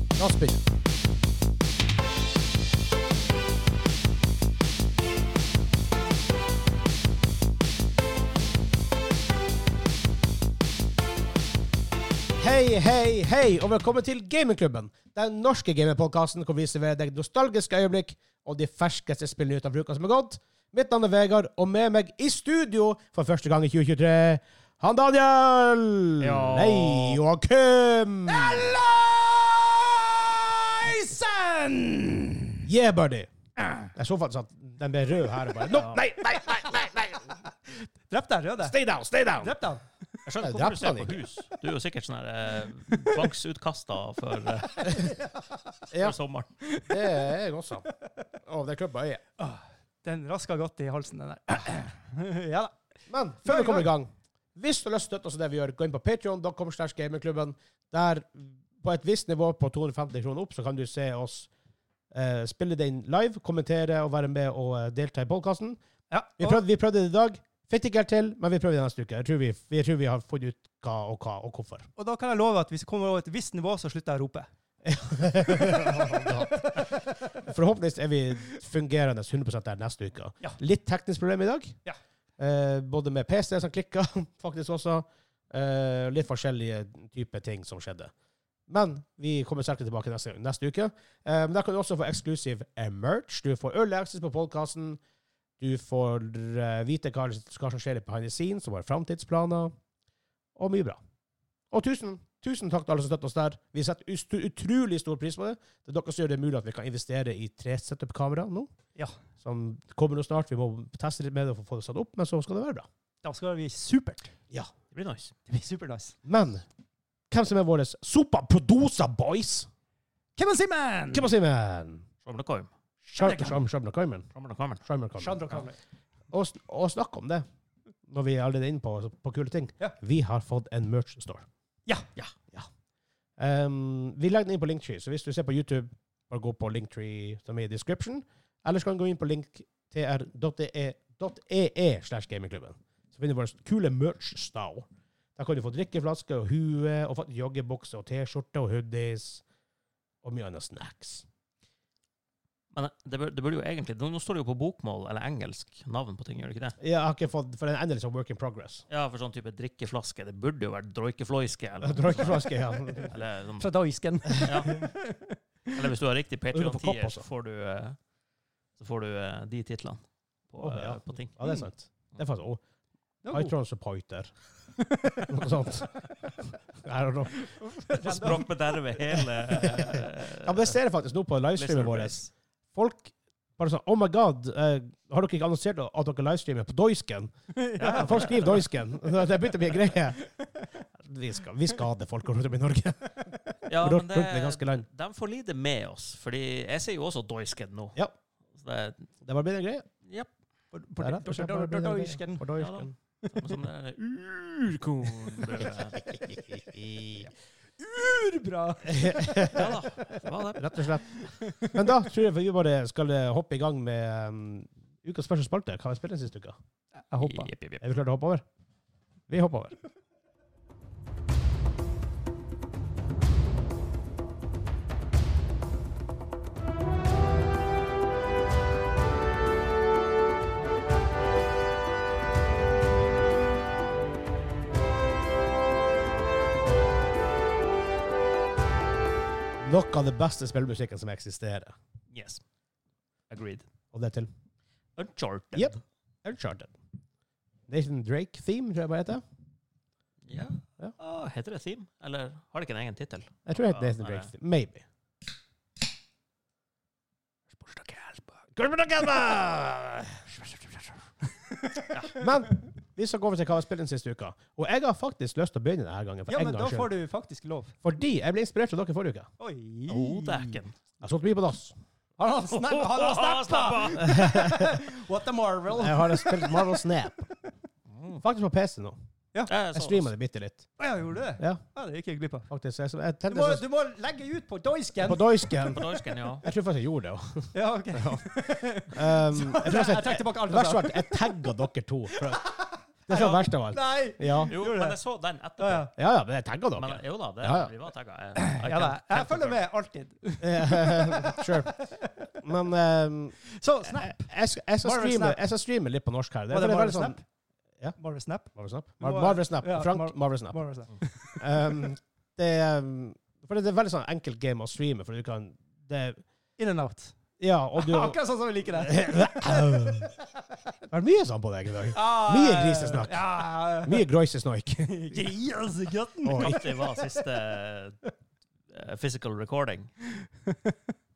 La oss begynne. Hei, hei, hei, og velkommen til Gamingklubben, den norske gamingpodkasten hvor vi serverer deg nostalgiske øyeblikk og de ferskeste spillene ut av uka som er gått. Mitt navn er Vegard, og med meg i studio for første gang i 2023, han Daniel! Ja. Hei, Joakim! Ellaisen! Yeah, buddy! Ah. Jeg så faktisk at den ble rød her. og Bare. No, nei, nei, nei, nei, nei! Drepte jeg Røde? Stay down, stay down! Drepte han? Jeg skjønner Jeg hvorfor du drepte ser han på hus. Du er jo sikkert sånn her eh, tvangsutkasta for, eh, Ja. for sommeren. Det er jeg også. Og det klubba øyet. Den raska godt i halsen, den der. ja da. Men før vi kommer i gang, hvis du har lyst til å støtte oss i det vi gjør, gå inn på patreon.com slash gamingklubben. Der, på et visst nivå på 250 kroner opp, så kan du se oss eh, spille det inn live, kommentere og være med og eh, delta i podkasten. Ja, Vi, og, prøvde- vi prøvde det i dag. Fikk det ikke helt til, men vi prøver det neste uke. Jeg tror vi, jeg tror vi har funnet ut hva og hva og hvorfor. og da kan jeg love at hvis vi kommer over et visst nivå, så slutter jeg å rope. Forhåpentligvis er vi fungerende 100 der neste uke. Ja. Litt teknisk problem i dag. Ja. Eh, både med PC som klikka, faktisk også. Eh, litt forskjellige typer ting som skjedde. Men vi kommer sterkere tilbake neste, neste uke. Eh, men der kan du også få eksklusiv eh, merch. Du får early access på podkasten. Du får eh, vite hva, hva som skjer i behind the scenes, og våre framtidsplaner. Og mye bra. Og tusen, tusen takk til alle som støtter oss der. Vi setter ust- utrolig stor pris på det. Det er dere som gjør det mulig at vi kan investere i tre setup-kamera nå. Ja. Som kommer nå snart. Vi må teste litt med det og få det satt opp, men så skal det være bra. Da skal det bli supert. Det blir nice. Det blir supernice. Men hvem som er våre superproducer boys? Kevin Simen! Hvem er Simen? Shamla Kaim. Shamra Kaimen. Shamla Kaimen. Chandra Kavli. Og, sn- og snakk om det, når vi er allerede inne på, altså, på kule ting. Ja. Vi har fått en merch store. Ja. Ja. Um, vi legger den inn på Linktree, så hvis du ser på YouTube, bare gå på Linktree som er i description. Ellers kan du gå inn på linktr.ee slash gamingklubben. Så finner du vår kule merch store. Der kan du få drikkeflaske og hue, og faktisk joggebukse og T-skjorte og hoodies. Og mye annet snacks. Men eh, det burde, det burde jo egentlig Nå nå står det jo på bokmål eller engelsk navn på ting, gjør det ikke det? Jeg har ikke fått For den er endelig sånn work in progress. Ja, for sånn type drikkeflaske. Det burde jo vært droikefloiske. Eller, Drikkeflaske, ja. eller, sånn, Fra Daisken. ja. eller hvis du har riktig Du kan få kopp Patrion-tier, også. så får du, eh, så får du eh, de titlene på, Å, ja. eh, på ting. Ja, det er sant. Mm. Det er faktisk oh, Det var god. Itron supporter. Noe sånt. I don't know. Språkbederve hele Ja, men det ser jeg faktisk nå på livestreamen vår. Folk bare sånn Oh my god, eh, har dere ikke annonsert at dere livestreamer på Doisken? Ja. Folk skriver Doisken. Det begynte å bli en greie. Vi, skal, vi skader folk rundt om i Norge. Ja, Rundt- men det, rundt det ganske land. De får lide med oss, fordi jeg sier jo også Doisken nå. Ja. Så det, er- Det var bare en greie. japp, Det er det. Det er bare en greie. Daisken. På Doisken. som som det er urkorn. Urbra! Ja da, det var det. Rett og slett. Men da tror jeg vi bare skal eh, hoppe i gang med um, ukas første spalte. Hva har vi spilt den siste uka? Jeg hoppa. Jepp, jepp, jepp. Er vi klare til å hoppe over? Vi hopper over. Noe av det beste spillmusikken som eksisterer. Yes. Agreed. Og det er til Uncharted. Jepp. Uncharted. Nathan Drake-theme, tror jeg bare heter. Ja. Ja. Ah, heter det Theme? Eller har det ikke en egen tittel? Jeg tror det heter Ja, Nathan nei. Drake-theme. Maybe. Men vi skal gå over til hva vi har spilt den siste uka. Og jeg har faktisk lyst til å begynne denne gangen. For Ja, en men da gangs får skyld. du faktisk lov. Fordi jeg ble inspirert av dere forrige uke. Oi! Oh, dæken. Jeg har sittet mye på dass. Har han snappa? Har han snappa? Snappa! What a marvel! Jeg har spilt Marvel Snap. Faktisk på PC nå. Jeg, Jeg streama det bitte litt. Å ja, gjorde du det? Ja. Ja, det gikk jeg glipp av. Faktisk. Jeg, jeg, Du tenkte må, så- du må legge ut på doisken! på doisken. På dansken, ja. Jeg tror faktisk jeg gjorde det òg. Ja, ok. Um, jeg tror Jeg jeg, trekker tilbake alt. verst av alt, jeg tagga dere to. for- Det er så verst av alt. Nei! Ja. Jo, Gjorde men det. jeg så den Ja, etterpå. ja. Ja, ja, men jeg tagga dere. Men jo da, det, Ja, ja. vi var tagga. Jeg- I ja da. can't- can't Jeg følger confirm. med Eh, alltid. sure. Men ehm, Så jeg, Snap. jeg, skal- jeg, skal Marvel streame, Snap. jeg skal streame litt på norsk her. Var det for Marvel veldig sånn- Snap? Bare Snap. Marvel Snap? Du må- Mar Marvel Snap. ja, Frank Mar- Marvel Snap. Bare Snap. Um, det, um, for det er veldig sånn enkelt game å streame, for du kan det, In and out. Ja, og du Akkurat sånn som vi liker det. Det er mye sånn på deg i dag. Ah, Mye grisesnakk. Ja. Mye groisesnoik. Grisegutten! Oi. Kaptein var siste eh, physical recording.